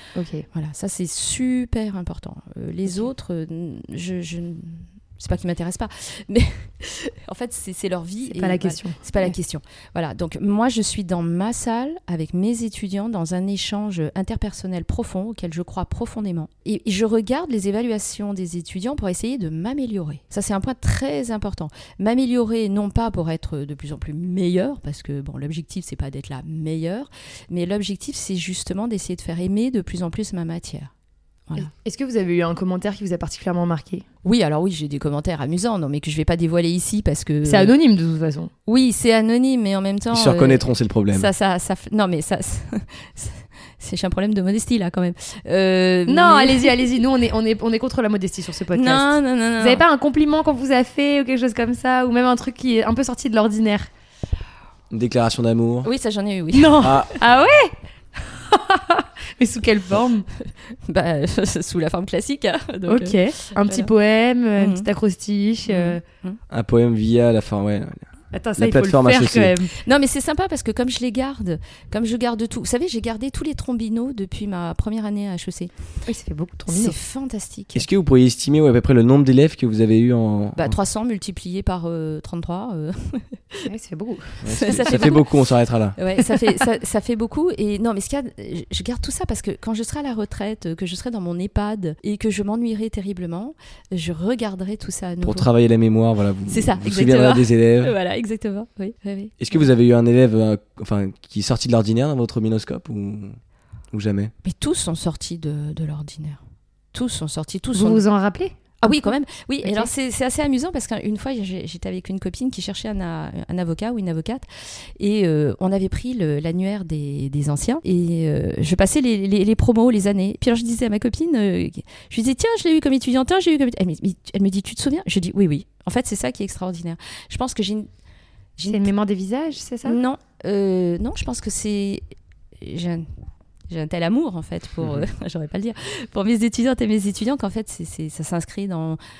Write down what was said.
Ok. Voilà, ça, c'est super important. Euh, les autres, euh, n- je. je n- c'est pas qu'ils m'intéressent pas, mais en fait, c'est c'est leur vie. C'est et pas la voilà. question. C'est pas la Ouais. question. Voilà, donc moi je suis dans ma salle avec mes étudiants dans un échange interpersonnel profond auquel je crois profondément. Et et je regarde les évaluations des étudiants pour essayer de m'améliorer. Ça c'est un point très important. M'améliorer non pas pour être de plus en plus meilleur parce que bon l'objectif c'est pas d'être la meilleure, mais l'objectif c'est justement d'essayer de faire aimer de plus en plus ma matière. Voilà. Est-ce que vous avez eu un commentaire qui vous a particulièrement marqué Oui, alors oui, j'ai des commentaires amusants, non mais que je vais pas dévoiler ici parce que C'est anonyme de toute façon. Oui, c'est anonyme mais en même temps Ils se euh, reconnaîtront, c'est le problème. Ça, ça, ça, f- non, mais ça, ça- c'est j'ai un problème de modestie là quand même. Euh, Non, mais- allez-y, allez-y. Nous, on est, on, est, on est contre la modestie sur ce podcast. Non, non, non, non. Vous avez pas un compliment qu'on vous a fait ou quelque chose comme ça Ou même un truc qui est un peu sorti de l'ordinaire Une déclaration d'amour. Oui, ça j'en ai eu, oui. Non Ah, Ah ouais Mais sous quelle forme Bah, sous la forme classique. hein, donc, Ok. euh, Un petit poème, euh, une Mhm. petite acrostiche. euh, un poème via la fin, ouais. Attends, ça, La il faut le faire plateforme quand associée. même. Non, mais c'est sympa parce que comme je les garde, comme je garde tout. Vous savez, j'ai gardé tous les trombinos depuis ma première année à HEC. Oui, ça fait beaucoup trop C'est mignon. fantastique. Est-ce que vous pourriez estimer ouais, à peu près le nombre d'élèves que vous avez eu en. Bah, 300 multiplié par euh, 33. euh, Ouais, ça fait beaucoup. Ouais, ça, ça ça fait fait beaucoup, on s'arrêtera là. Ouais, ça fait, ça, ça fait beaucoup. Et non, mais ce qu'il y a, je- je garde tout ça parce que quand je serai à la retraite, que je serai dans mon EHPAD et que je m'ennuierai terriblement, je regarderai tout ça à nouveau. Pour travailler la mémoire, voilà. Vous, C'est ça, vous vous exactement. souviendrez des élèves. Voilà, exactement. Oui, oui, oui. Est-ce que vous avez eu un élève euh, enfin, qui est sorti de l'ordinaire dans votre minoscope ou, ou jamais Mais tous sont sortis de, de l'ordinaire. Tous sont sortis, tous Vous sont vous en rappelez Ah oui, quand même. Oui, et Ok. alors c'est c'est assez amusant parce qu'une fois, j'ai- j'étais avec une copine qui cherchait un, a- un avocat ou une avocate et euh, on avait pris le- l'annuaire des, des anciens et euh, je passais les, les- les promos, les années. Puis alors je disais à ma copine, euh, je lui disais, tiens, je l'ai eu comme étudiante, tiens, j'ai eu comme... étudiante. Elle me, dit- elle me dit, tu te souviens Je dis, oui, oui. En fait, c'est ça qui est extraordinaire. Je pense que j'ai une... j'ai C'est une mémoire des visages, c'est ça Non, euh, non, je pense que c'est j'ai un, j'ai un tel amour en fait pour euh, j'aurais pas le dire pour mes étudiantes et mes étudiants qu'en fait c'est c'est- ça s'inscrit dans